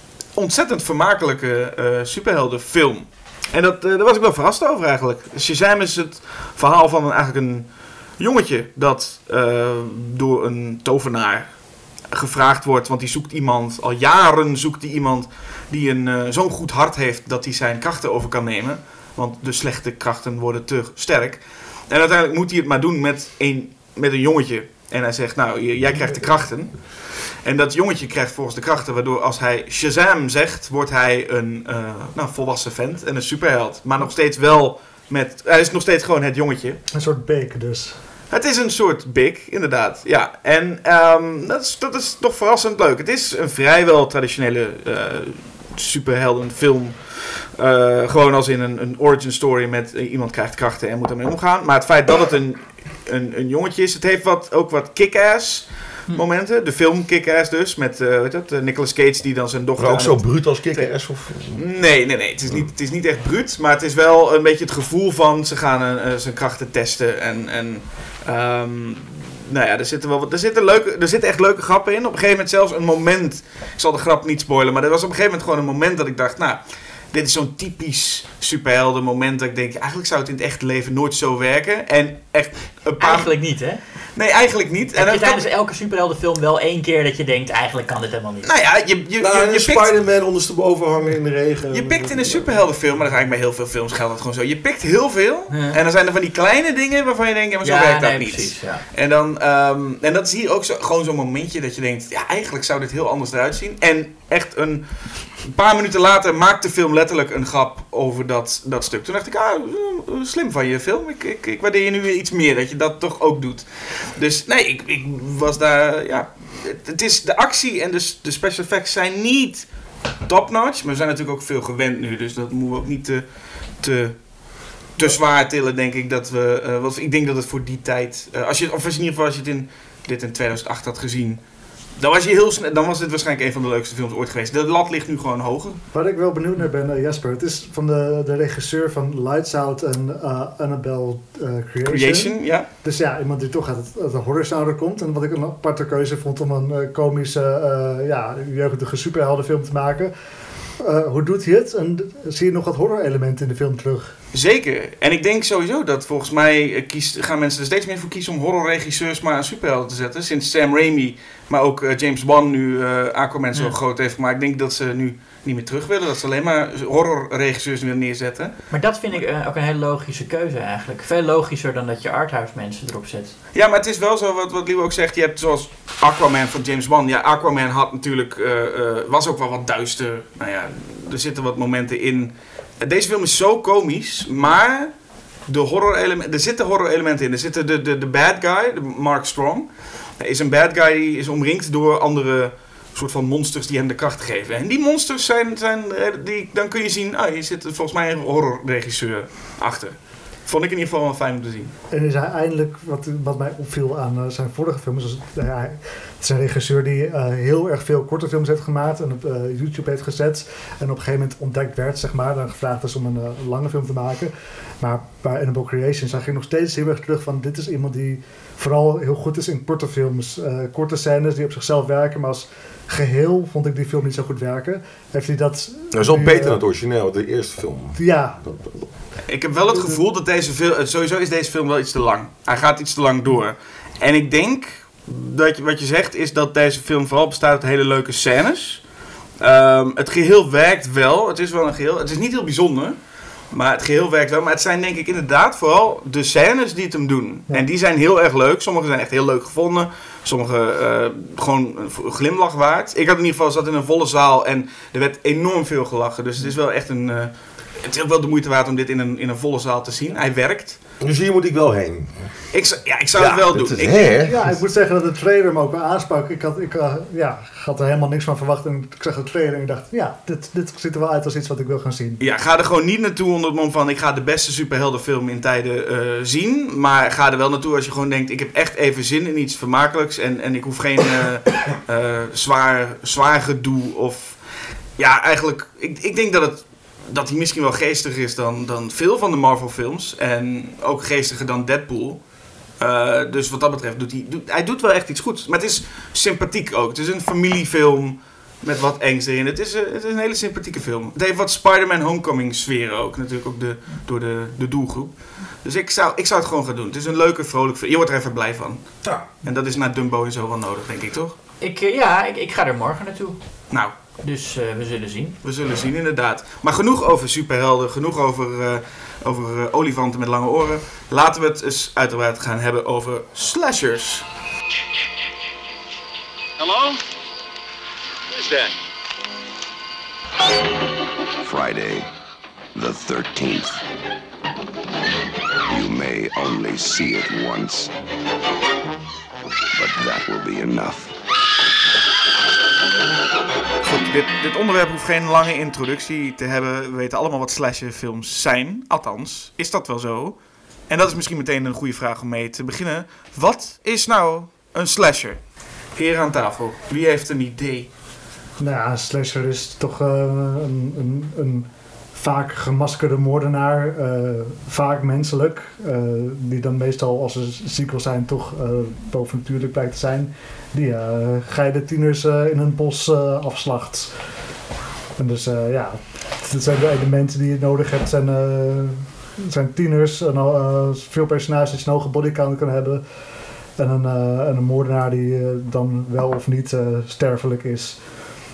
ontzettend vermakelijke superheldenfilm. En dat, daar was ik wel verrast over eigenlijk. Shazam is het verhaal van een, eigenlijk een jongetje dat door een tovenaar gevraagd wordt. Want die zoekt iemand, al jaren zoekt hij iemand die een eh, zo'n goed hart heeft dat hij zijn krachten over kan nemen. Want de slechte krachten worden te sterk. En uiteindelijk moet hij het maar doen met een, met een jongetje. En hij zegt, nou, jij krijgt de krachten. En dat jongetje krijgt volgens de krachten, waardoor als hij Shazam zegt, wordt hij een eh, nou, volwassen vent en een superheld. Maar nog steeds wel met, hij is nog steeds gewoon het jongetje. Een soort beek dus. Het is een soort big, inderdaad. Ja, en ehm, dat, is, dat is toch verrassend leuk. Het is een vrijwel traditionele eh superheldenfilm. Eh, gewoon als in een, een origin story met eh, iemand krijgt krachten en moet ermee omgaan. Maar het feit dat het een, een, een jongetje is, het heeft wat, ook wat kick-ass momenten. De film Kick-ass dus, met eh weet dat, eh, Nicolas Cage die dan zijn dochter... Maar ook zo het- bruut als kick-ass? Of... Nee, nee, nee. Het is, niet, het is niet echt bruut. Maar het is wel een beetje het gevoel van ze gaan een, eh, zijn krachten testen. En, en ehm, nou ja, er zitten, wel, wat- er, zitten leuke, er zitten echt leuke grappen in. Op een gegeven moment zelfs een moment. Ik zal de grap niet spoilen. Maar er was op een gegeven moment gewoon een moment dat ik dacht. Nou, dit is zo'n typisch superhelden moment. Dat ik denk, eigenlijk zou het in het echte leven nooit zo werken. En echt een paar... Eigenlijk niet, hè? Nee, eigenlijk niet. En Heb je tijdens elke superheldenfilm wel één keer dat je denkt, eigenlijk kan dit helemaal niet. nou ja, je, je, Nou, je, je pikt... Spider-Man ondersteboven hangen in de regen. Je pikt in een superheldenfilm, maar dat is eigenlijk bij heel veel films geldt dat gewoon zo. Je pikt heel veel Ja. en dan zijn er van die kleine dingen waarvan je denkt, ja, maar zo ja, werkt dat nee, niet. precies. Ja. En, dan, ehm, en dat is hier ook zo, gewoon zo'n momentje dat je denkt, ja, eigenlijk zou dit heel anders eruit zien. En echt een, een paar minuten later maakt de film letterlijk een grap over dat, dat stuk. Toen dacht ik, ah, slim van je film. Ik, ik, ik waardeer je nu weer iets meer dat je dat toch ook doet. Dus nee, ik, ik was daar, ja... Het, is, de actie en de, de special effects zijn niet top-notch. Maar we zijn natuurlijk ook veel gewend nu. Dus dat moeten we ook niet te, te, te zwaar tillen, denk ik. Dat we, want ik denk dat het voor die tijd... eh, als je, of in ieder geval als je het in, dit in 2008 had gezien... Dan was, je heel snel, dan was dit waarschijnlijk een van de leukste films ooit geweest. De lat ligt nu gewoon hoger. Waar ik wel benieuwd naar ben, eh, Jasper, het is van de, de regisseur van Lights Out en eh, Annabelle eh, Creation. Creation, ja. Dus ja, iemand die toch uit, het- uit de horrorgenre komt. En wat ik een aparte keuze vond om een komische, ja, jeugdige superheldenfilm te maken. Eh, hoe doet hij het? En zie je nog wat horror-elementen in de film terug? Zeker. En ik denk sowieso dat volgens mij eh, kiest, gaan mensen er steeds meer voor kiezen om horrorregisseurs maar aan superhelden te zetten. Sinds Sam Raimi, maar ook eh, James Wan nu eh, Aquaman zo Ja. groot heeft gemaakt. Ik denk dat ze nu niet meer terug willen. Dat ze alleen maar horrorregisseurs willen neerzetten. Maar dat vind ik eh, ook een hele logische keuze eigenlijk. Veel logischer dan dat je arthouse mensen erop zet. Ja, maar het is wel zo wat, wat ook zegt. Je hebt zoals Aquaman van James Wan. Ja, Aquaman had natuurlijk, eh, eh, was ook wel wat duister. Nou ja, er zitten wat momenten in. Deze film is zo komisch, maar de horror elementen, er zitten horror elementen in. Er zitten de, de, de bad guy, de Mark Strong. Is een bad guy die is omringd door andere soort van monsters die hem de kracht geven. En die monsters zijn, zijn eh, die, dan kun je zien, ah, hier zit volgens mij een horrorregisseur achter. Vond ik in ieder geval wel fijn om te zien. En is hij eindelijk, wat, wat mij opviel aan eh, zijn vorige films, dat hij- het is een regisseur die eh, heel erg veel korte films heeft gemaakt en op YouTube heeft gezet. En op een gegeven moment ontdekt werd, zeg maar, dan gevraagd is om een lange film te maken. Maar bij Annabelle Creation zag ik nog steeds heel erg terug van, dit is iemand die vooral heel goed is in korte films. korte scènes die op zichzelf werken, maar als geheel vond ik die film niet zo goed werken. Heeft hij dat... Dat is wel beter eh, dan het origineel, de eerste film. Ja, Ik heb wel het gevoel dat deze film. Sowieso is deze film wel iets te lang. Hij gaat iets te lang door. En ik denk dat je, wat je zegt is dat deze film vooral bestaat uit hele leuke scènes. Ehm, het geheel werkt wel. Het is wel een geheel. Het is niet heel bijzonder. Maar het geheel werkt wel. Maar het zijn denk ik inderdaad vooral de scènes die het hem doen. Ja. En die zijn heel erg leuk. Sommige zijn echt heel leuk gevonden. Sommige eh, gewoon een glimlach waard. Ik had in ieder geval zat in een volle zaal. En er werd enorm veel gelachen. Dus het is wel echt een... eh, het is ook wel de moeite waard om dit in een, in een volle zaal te zien. Hij werkt. Dus hier moet ik wel heen. Ik, zou- ja, ik zou het wel doen. is- Ik? Ja, ik moet zeggen dat de trailer me ook wel aansprak. Ik had, ik, eh, ja, had er helemaal niks van verwacht. En ik zag de trailer en ik dacht, ja, dit, dit ziet er wel uit als iets wat ik wil gaan zien. ja, ga er gewoon niet naartoe onder het mom van... ik ga de beste superheldenfilm in tijden eh, zien. Maar ga er wel naartoe als je gewoon denkt... ik heb echt even zin in iets vermakelijks... en, en ik hoef geen eh, eh, zwaar, zwaar gedoe of... Ja, eigenlijk... Ik, ik denk dat, het, dat hij misschien wel geestiger is dan, dan veel van de Marvel films. En ook geestiger dan Deadpool. Eh, dus wat dat betreft doet hij... Doet, hij doet wel echt iets goeds. Maar het is sympathiek ook. Het is een familiefilm... Met wat angst erin. Het is, eh, het is een hele sympathieke film. Het heeft wat Spider-Man Homecoming sfeer ook. Natuurlijk ook de, door de, de doelgroep. Dus ik zou, ik zou het gewoon gaan doen. Het is een leuke, vrolijk film. Je wordt er even blij van. Ja. En dat is naar Dumbo en zo wel nodig, denk ik, toch? Ik, eh, ja, ik, ik ga er morgen naartoe. Nou, Dus eh, we zullen zien. we zullen zien inderdaad. Maar genoeg over superhelden. Genoeg over, eh, over eh, olifanten met lange oren. Laten we het eens uiteraard gaan hebben over slashers. Hello? Who's that? Friday, the 13th. You may only see it once, but that will be enough. Goed, dit, onderwerp hoeft geen lange introductie te hebben. We weten allemaal wat slasherfilms zijn. Althans, is dat wel zo? En dat is misschien meteen een goede vraag om mee te beginnen. Wat is nou een slasher? Heren aan tafel, wie heeft een idee? Nou ja, een slasher is toch eh, een, een, een vaak gemaskerde moordenaar. eh, vaak menselijk. eh, die dan meestal, als ze wil zijn, toch bovennatuurlijk blijkt te zijn. Die eh geide tieners eh, in een bos eh, afslacht. En dus eh, ja, dat zijn de elementen die je nodig hebt. Zijn, eh, zijn tieners, en, eh, veel personages die snel bodycount kunnen hebben. En een, eh, en een moordenaar die eh, dan wel of niet eh, sterfelijk is.